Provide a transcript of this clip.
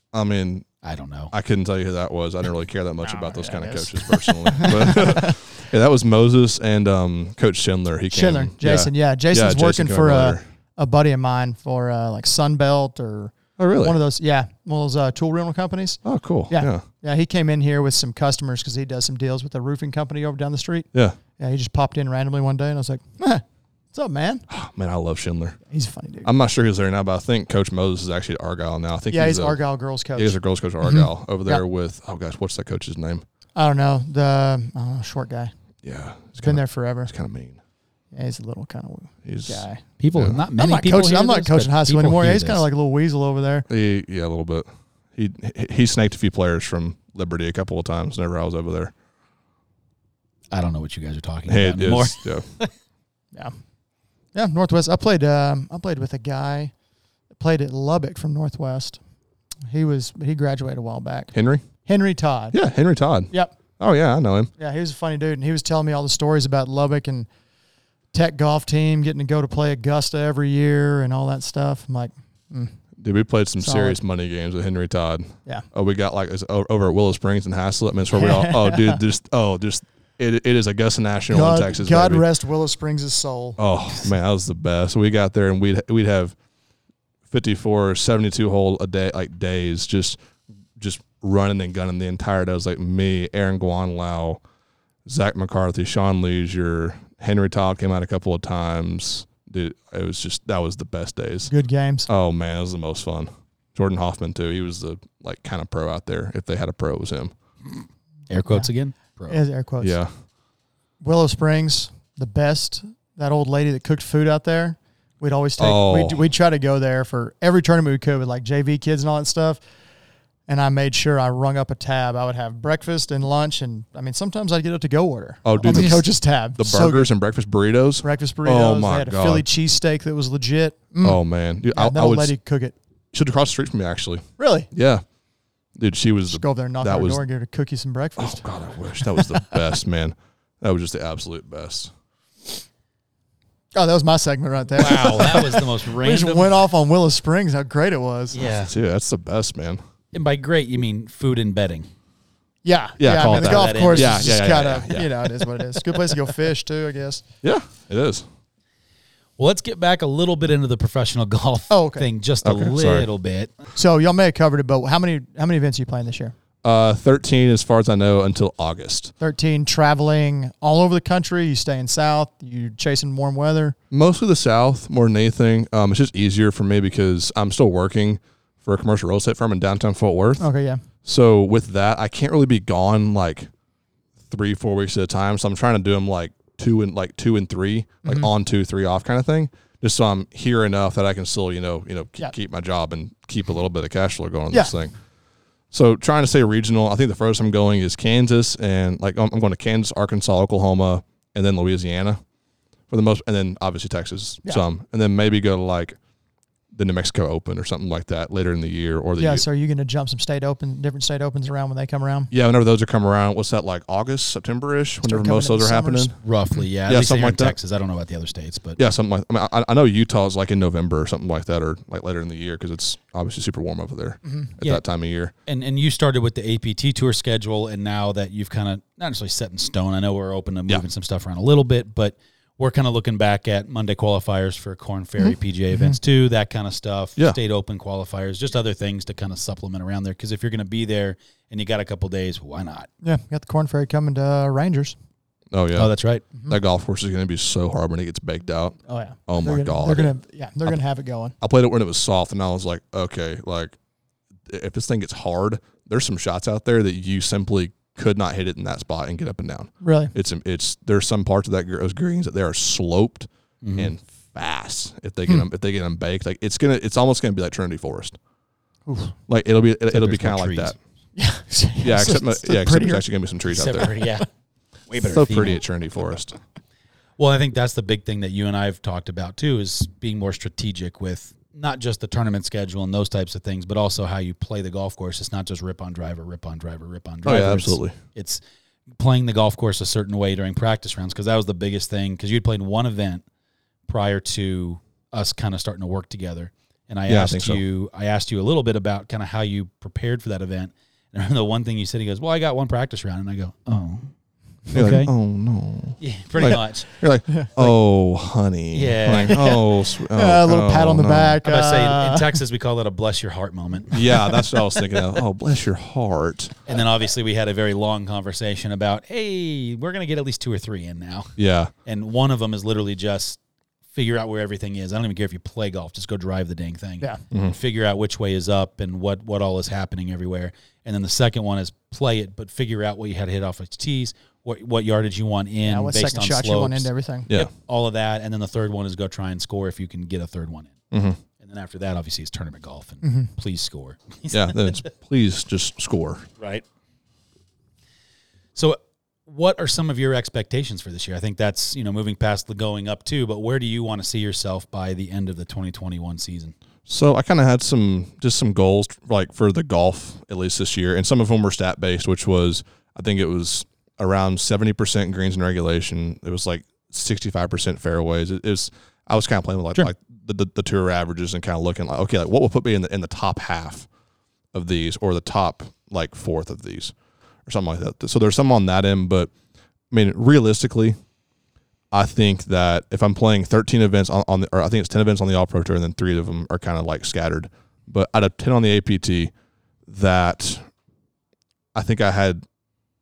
I mean, I don't know. I couldn't tell you who that was. I didn't really care that much about those kind of Oh, it is. coaches personally. But yeah, that was Moses and um, Coach Schindler. He Schindler, came, Jason. Yeah. Yeah, Jason's Jason working came for over a, there. a buddy of mine for uh, like Sunbelt or Oh really? one of those. Yeah, one of those uh, tool rental companies. oh cool. Yeah. Yeah. yeah, Yeah. He came in here with some customers because he does some deals with a roofing company over down the street. Yeah, he just popped in randomly one day, and I was like, huh, "What's up, man?" Oh, man, I love Schindler. He's a funny dude. I'm not sure he's there now, but I think Coach Moses is actually at Argyle now. I think yeah, he's, he's a, Argyle girls coach. Mm-hmm. He is a girls coach at Argyle over Yeah. there with oh gosh, what's that coach's name? I don't know the I don't know, short guy. Yeah, he's Been kind of there forever. kind of mean. Yeah, he's a little kind of He's guy. People, Yeah. not many I'm not people. coaching. hear I'm not this, coaching but high people school anymore. hear He's kind this. of like a little weasel over there. he, yeah a little bit. He he- he snaked a few players from Liberty a couple of times. Whenever I was over there. I don't know what you guys are talking Hey, about it anymore. is. Yeah. Yeah, yeah. Northwest. I played. Um, I played with a guy. that Played at Lubbock from Northwest. He was he graduated a while back. Henry? Henry Todd. Yeah, Henry Todd. Yep. Oh, yeah, I know him. Yeah, he was a funny dude, and he was telling me all the stories about Lubbock and Tech golf team getting to go to play Augusta every year and all that stuff. I'm like, Dude, we played some Solid. serious money games with Henry Todd. yeah, Oh, we got like it's o- over at Willow Springs and Haslett. Man, it's where we all, oh, dude, just, oh, just, it, it is Augusta National God, in Texas. God baby. rest Willow Springs' soul. Oh, man, that was the best. We got there and we'd, we'd have 54 or 72 hole a day, like days, just, just running and gunning the entire day. It was like me, Aaron Guanlao, Zach McCarthy, Sean Leisure, Henry Todd came out a couple of times. Dude, it was just, that was the best days. Uh, Good games. Oh man, it was the most fun. Jordan Hoffman too. He was the like kind of pro out there. If they had a pro, it was him. Air quotes again. Pro. As air quotes. Yeah, Willow Springs, the best. That old lady that cooked food out there. We'd always take. Oh. We'd, we'd try to go there for every tournament we could with like JV kids and all that stuff. And I made sure I rung up a tab. I would have breakfast and lunch, and I mean sometimes I'd get a to go order. Oh, dude, on the, the- coach's tab. the So burgers and breakfast burritos. good. breakfast burritos. Oh, my they had God. a Philly cheesesteak that was legit. Mm, Oh man, dude, I, that I old would lady could cook it. should across the street from me actually. Really? Yeah, dude, she was Just the go over there and knock that on her was- door and get her to cook you some Oh breakfast. God, I wish that was the best, man. That was just the absolute best. Oh, that was my segment right there. Wow, that was the most We just random. went off on Willow Springs. How great it was. Yeah, See, that's the best, man. and by great you mean food and bedding. Yeah, Yeah, I call mean, it the that. golf That in. course Yeah, is yeah, just yeah, kind of yeah, yeah. you know it is what it is. It's a good place to go fish too, I guess. Yeah, it is. Well, let's get back a little bit into the professional golf Oh, okay. thing, just a Okay, sorry. little bit. So y'all may have covered it, but how many how many events are you playing this year? Uh, thirteen, as far as I know, until August. Thirteen, traveling all over the country. You staying south. You chasing warm weather. Mostly the South, more than anything. Um, it's just easier for me because I'm still working for a commercial real estate firm in downtown Fort Worth. Okay, yeah. So with that, I can't really be gone like three, four weeks at a time. So I'm trying to do them like two and like two and three, like Mm-hmm. on two, three off kind of thing. Just so I'm here enough that I can still, you know, you know, k- Yeah. keep my job and keep a little bit of cash flow going on Yeah. this thing. So trying to stay regional. I think the first I'm going is Kansas, and like I'm I'm going to Kansas, Arkansas, Oklahoma, and then Louisiana for the most, and then obviously Texas Yeah. some, and then maybe go to like the New Mexico Open or something like that later in the year or the yeah. year- So are you going to jump some state open, different state opens around when they come around? yeah, whenever those are coming around, what's that like August, September ish? Whenever coming most of in those are the happening. summers. Roughly, yeah. At Yeah, least something here in like that. Texas. I don't know about the other states, but Yeah, something like I mean, I, I know Utah's like in November or something like that, or like later in the year because it's obviously super warm over there Mm-hmm. at Yeah. that time of year. and and you started with the APT tour schedule, and now that you've kind of not necessarily set in stone. I know we're open to moving Yeah. some stuff around a little bit, but we're kind of looking back at Monday qualifiers for Corn Ferry Mm-hmm. PGA events too, that kind of stuff. Yeah. State Open qualifiers, just other things to kind of supplement around there. Because if you're going to be there and you got a couple days, why not? Yeah, got the Corn Ferry coming to uh, Rangers. Oh yeah, Oh, that's right. that golf course is going to be so hard when it gets baked out. Oh yeah. Oh they're gonna, my god, They're gonna yeah they're gonna have it going. I played it when it was soft, and I was like, okay, like if this thing gets hard, there's some shots out there that you simply could not hit it in that spot and get up and down. Really. It's it's there's some parts of that gr- those greens that they are sloped and fast if they get them if they get them baked. Like it's gonna it's almost gonna be like Trinity Forest. Oof. Like it'll be it, will be there's no kind of like trees. that. Yeah. Yeah, except my- yeah, except there's prettier. actually gonna be some trees out Except there. for- yeah. Way better. So theme. pretty at Trinity Forest. Well, I think that's the big thing that you and I have talked about too is being more strategic with not just the tournament schedule and those types of things, but also how you play the golf course. It's not just rip on driver, rip on driver, rip on Oh, driver. yeah, It's- absolutely. It's, playing the golf course a certain way during practice rounds because that was the biggest thing because you'd played one event prior to us kind of starting to work together. And I Yeah, I asked think so. you, I asked you a little bit about kind of how you prepared for that event. And the one thing you said, he goes, "Well, I got one practice round," and I go, "Oh, You're like, Okay. oh no. yeah, pretty Like- much." You're like, oh honey. Yeah. Like, oh, sw- oh, Yeah, a little pat oh, on the no." back. I'm about to say uh, in Texas we call that a bless your heart moment. Yeah, that's what I was thinking of. Oh, bless your heart. And then obviously we had a very long conversation about, hey, we're gonna get at least two or three in now. Yeah. And one of them is literally just figure out where everything is. I don't even care if you play golf, just go drive the dang thing. Yeah. And figure out which way is up and what what all is happening everywhere. And then the second one is play it, but figure out what you had to hit off of tees, what what yardage you want in yeah, what based second on shot slopes, you want into everything. Yeah. all of that. And then the third one is go try and score if you can get a third one in. And then after that, obviously, it's tournament golf and Mm-hmm. please score. Yeah. Then it's please just score. Right. So, what are some of your expectations for this year? I think that's you know moving past the going up too, but where do you want to see yourself by the end of the 2021 season? So I kind of had some just some goals like for the golf at least this year, and some of them were stat based, which was I think it was around seventy percent greens in regulation. It was like sixty five percent fairways. It, it was I was kind of playing with like like the, the, the tour averages and kind of looking like okay, like what will put me in the in the top half of these or the top like fourth of these or something like that. So there's some on that end, but I mean realistically, I think that if I'm playing 13 events on, on the, or I think it's 10 events on the All Pro Tour, and then three of them are kind of like scattered. But out of 10 on the APT, that I think I had